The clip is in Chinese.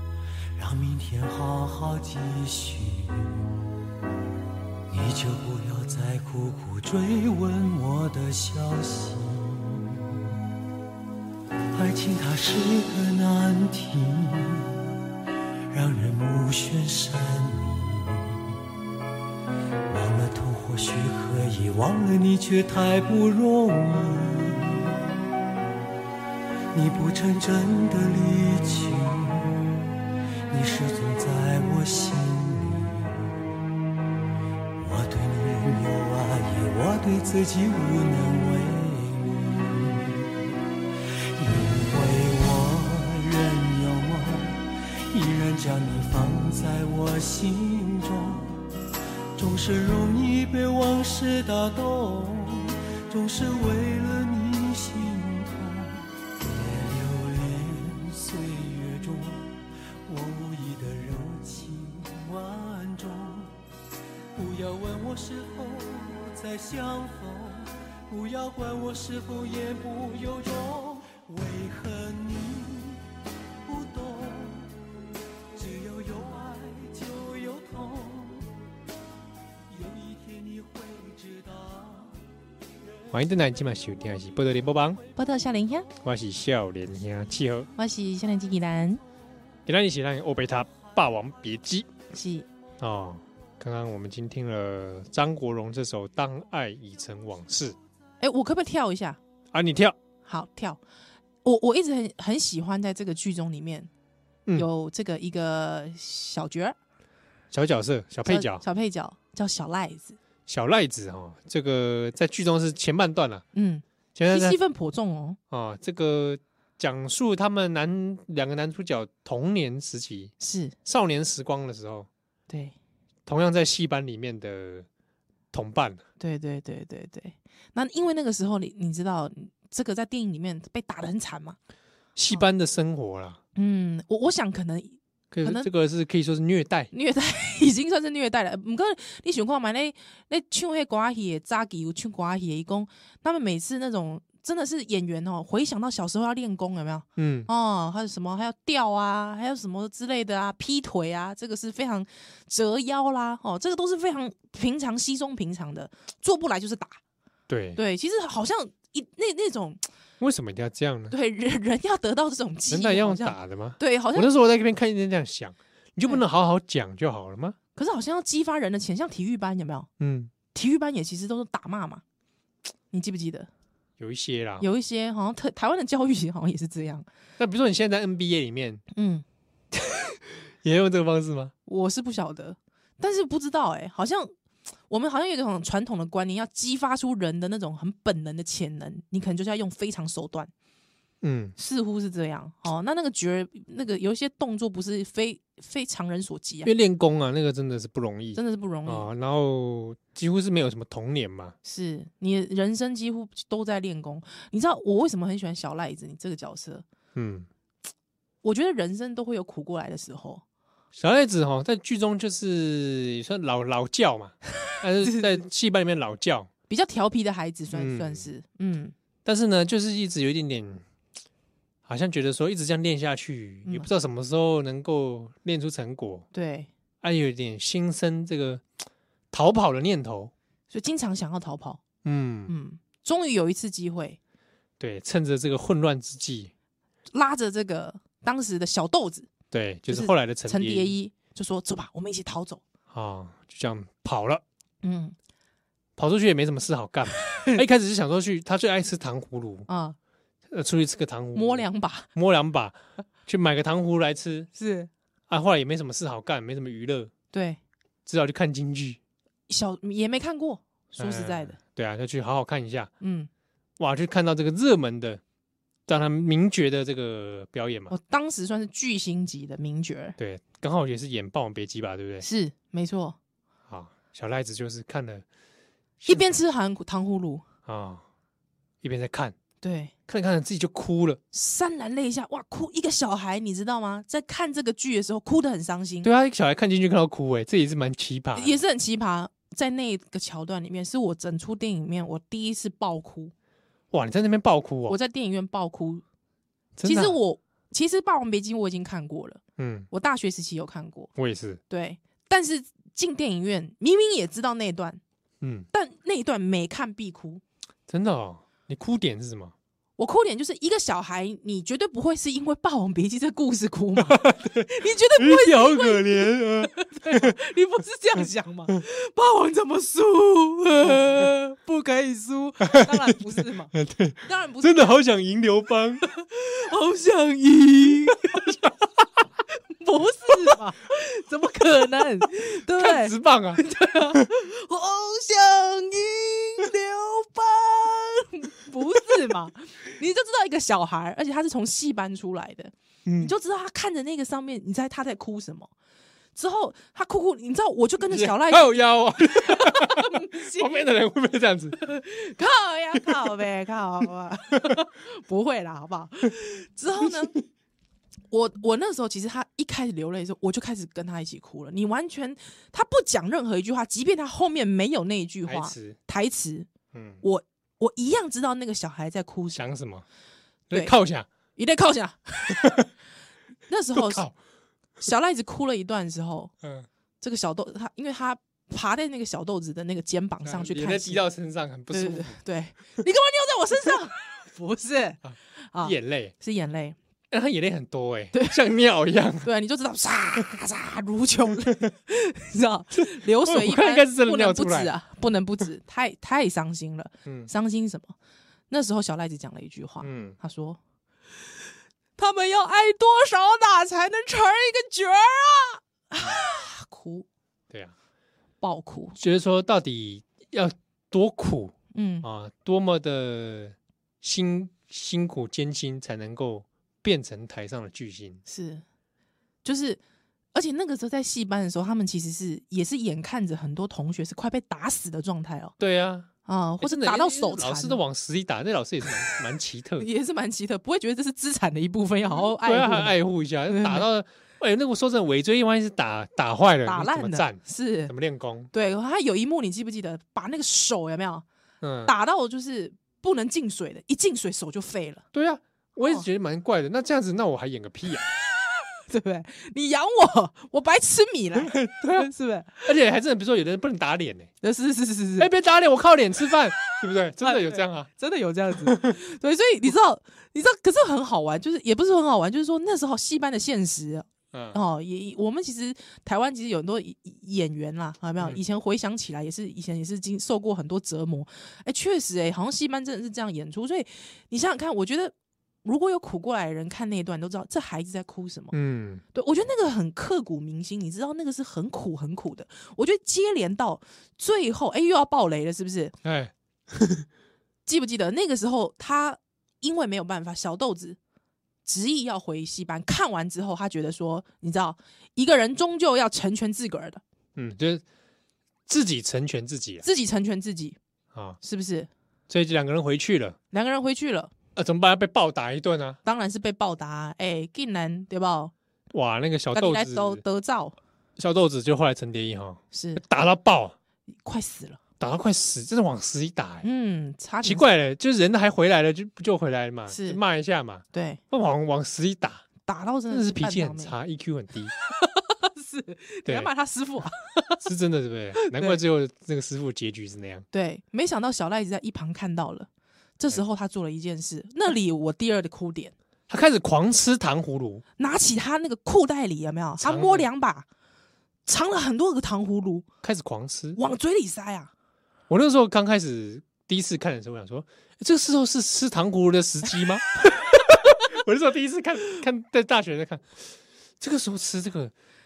让明天好好继续。你就不要再苦苦追问我的消息。爱情它是个难题，让人目眩神迷。忘了痛或许可以，忘了你却太不容易。你不曾真的离去，你始终在我心里。我对你仍有爱意，我对自己无能为力。因为我仍有梦，依然将你放在我心中。总是容易被往事打动，总是为了你心痛。别留恋岁月中，我无意的柔情万种。不要问我是否再相逢，不要管我是否言不由衷。为何你不懂？只有有爱就有痛，有一天你会知道。欢迎回来，今晚收听的是《波多连播帮》，报道夏林香，我是笑脸兄契合，我是夏林基吉兰，给大家一起让欧贝塔《霸王别姬》是哦。刚刚我们已经听了张国荣这首《当爱已成往事》哎，我可不可以跳一下？啊，你跳好跳。我我一直很很喜欢在这个剧中里面、嗯有这个一个小角儿小角色、小配角小、小配角叫小赖子，小赖子哦，这个在剧中是前半段了、嗯，前半戏段戏份颇重哦，啊、这个讲述他们男两个男主角童年时期、是少年时光的时候，对同样在戏班里面的同伴，对对对对对。那因为那个时候你你知道这个在电影里面被打的很惨嘛，戏班的生活啦，嗯，我我想可能可可是能这个是可以说是虐待，虐待 已经算是虐待了。不过你想看嘛？那那唱那歌戏的早期有唱歌戏的，伊讲他们每次那种真的是演员哦，回想到小时候要练功有没有？嗯，哦，还有什么还要吊啊，还有什么之类的啊，劈腿啊，这个是非常折腰啦，哦，这个都是非常平常、稀松平常的，做不来就是打。对，对，其实好像一那那种为什么一定要这样呢？对人人要得到这种基难因，道要好用像，打的吗？对，好我像那时候我在那边看一人这样想，你就不哎能好好讲就好了吗？可是好像要激发人的潜，像体育班有没有？嗯，体育班也其实都是打骂嘛，你记不记得？有一些啦，有一些好像特台湾的教育其实好像也是这样。那比如说你现在在 NBA 里面嗯，也用这个方式吗？我是不晓得，但是不知道哎、好像我们好像有一种传统的观念，要激发出人的那种很本能的潜能，你可能就是要用非常手段，嗯，似乎是这样。哦，那那个绝那个有一些动作不是非非常人所及因啊，为练功啊，那个真的是不容易真的是不容易。啊，然后几乎是没有什么童年嘛，是你人生几乎都在练功，你知道我为什么很喜欢小赖子你这个角色？嗯，我觉得人生都会有苦过来的时候，小赖子哈，在剧中就是也算老老教 嘛，但是在戏班里面老教，比较调皮的孩子算、嗯算是，嗯，但是呢，就是一直有一点点，好像觉得说一直这样练下去，嗯也不知道什么时候能够练出成果，对，啊，有一点心生这个逃跑的念头。所以经常想要逃跑，嗯，嗯，终于有一次机会，对，趁着这个混乱之际，拉着这个当时的小豆子对，就就是是后来的陈陈蝶蝶衣衣，就说：“走吧，我们一起逃走。啊，就这样跑了。”嗯跑出去也没什么事好 干嘛，他一开始就想说去，他最爱吃糖葫芦，啊，呃，出去吃个糖葫芦，摸两把摸两把，去买个糖葫芦来吃 是，啊。后来也没什么事好干，没什么娱乐，对，只好去看京剧。小也没看过，说实在的嗯，对啊，就去好好看一下。嗯，哇，就看到这个热门的，让他名角的这个表演嘛我。当时算是巨星级的名角儿，对，刚好也是演《霸王别姬》吧，对不对？是没错，啊，小赖子就是看了一边吃糖糖葫芦，啊，一边在看，对，看着看着自己就哭了。潸然泪下，哇，哭一个小孩，你知道吗？在看这个剧的时候，哭得很伤心，对啊，一个小孩看进去看到哭、欸，哎，这也是蛮奇葩的。也是很奇葩。在那个桥段里面，是我整出电影里面我第一次爆哭，哇，你在那边爆哭哦、我在电影院爆哭。真其的啊实我其实《霸王别姬》我已经看过了，嗯，我大学时期有看过，我也是，对。但是进电影院明明也知道那一段，嗯，但那一段每看必哭。真的哦。你哭点是什么？我哭点就是一个小孩，你绝对不会是因为《霸王别姬》这故 事哭嘛？ 你绝对不会你 好可怜啊！你不是这样想吗？霸王怎么输？呃不可以输，当然不是 嘛，呃对，当然不是真，的好想赢刘邦， 好想赢， 不是嘛？怎么可 能？对不看对，直棒啊！好想赢刘邦，不是嘛？ 你就知道一个小孩，而且他是从戏班出来的，嗯你就知道他看着那个上面，你猜他在哭什么？之后他哭哭，你知道，我就跟着 小赖靠腰啊， 旁边的人会不会这样子？靠呀靠呗靠啊， 不会啦，好不好？之后呢，我我那时候其实他一开始流泪的时候，我就开始跟他一起哭了。你完全他不讲任何一句话，即便他后面没有那一句台话词，台词，嗯，我我一样知道那个小孩在哭什么，想什么？对靠想，一定 靠下。那时候靠，小赖子哭了一段之后，嗯，这个小豆他因为他爬在那个小豆子的那个肩膀上去也看在戏滴到身上很不对舒对服对，，对你干嘛尿在我身 上？不是啊啊，眼泪，是眼泪，但他眼泪很多哎，像尿一样。对，你就知道沙沙如 穷，你知道流水一我看般，应该是真的不尿能出不来止啊，不能不止，太太伤心了，嗯伤心什么？那时候小赖子讲了一句话，嗯，他说：“他们要挨多少打才能成一个角儿啊？” 哭，对啊，爆哭，觉得说到底要多苦嗯，啊，多么的辛辛苦艰辛才能够变成台上的巨星。是，就是，而且那个时候在戏班的时候，他们其实是也是眼看着很多同学是快被打死的状态哦，对啊，啊、或欸者真的打到因为手残哦，老师都往死里打，那老师也是蛮 蛮奇特的，也是蛮奇特，不会觉得这是资产的一部分，要好好爱 对啊，护还的。 爱护一下，打到哎、那我说真的，尾椎万一是打打坏了，打你烂怎么的站，，是怎么练功？对。他有一幕你记不记得，把那个手有没有嗯，打到就是不能进水的，一进水手就废了，对啊，我也是哦觉得蛮怪的。那这样子，那我还演个屁啊！对不对？你养我，我白吃米了，对啊，是不是？ 而且还真的，比如说有的人不能打脸呢、呃是是是是是哎、，别打脸，我靠脸吃饭，对不对？真的有这样啊？真的有这样子，对，所以你知道，你知道，可是很好玩，就是也不是很好玩，就是说那时候戏班的现实嗯，哦，也我们其实台湾其实有很多演演员啦，有没有？嗯以前回想起来，也是以前也是经受过很多折磨，哎，确实，哎，好像戏班真的是这样演出，所以你想想看，我觉得如果有苦过来的人看那一段，都知道这孩子在哭什么。嗯，对，我觉得那个很刻骨铭心，你知道那个是很苦很苦的。我觉得接连到最后，哎，又要爆雷了，是不是？哎，记不记得那个时候，他因为没有办法，小豆子执意要回戏班。看完之后，他觉得说，你知道，一个人终究要成全自个儿的，嗯，就是自己成全自己啊。自己成全自己，啊，是不是？所以这两个人回去了，两个人回去了，啊，怎么办？被暴打一顿啊！当然是被暴打啊，哎、竟然对吧？哇，那个小那你豆来得子，得照小豆子就后来陈蝶衣哈，是打到爆，快死了，打到快死，真的往死里打、欸。嗯，差点奇怪了，就是人还回来了，就不就回来了嘛，是就骂一下嘛，对，不往往死里打，打到真真的的是脾气很嗯半条命，差，EQ 很低， 是，你对要骂他师傅啊？是真的，对不对？难怪最后那个师傅结局是那样。对，没想到小赖子在一旁看到了，这时候他做了一件事，嗯那里我第二的哭点。他开始狂吃糖葫芦，拿起他那个裤袋里有没有？他尝摸了两把，尝了很多个糖葫芦，开始狂吃。往嘴里塞啊！我那时候刚开始第一次看的时候，我想说，这个时候是吃糖葫芦的时机吗？ 我那时候第一次看看在大学在看，这个时候吃这个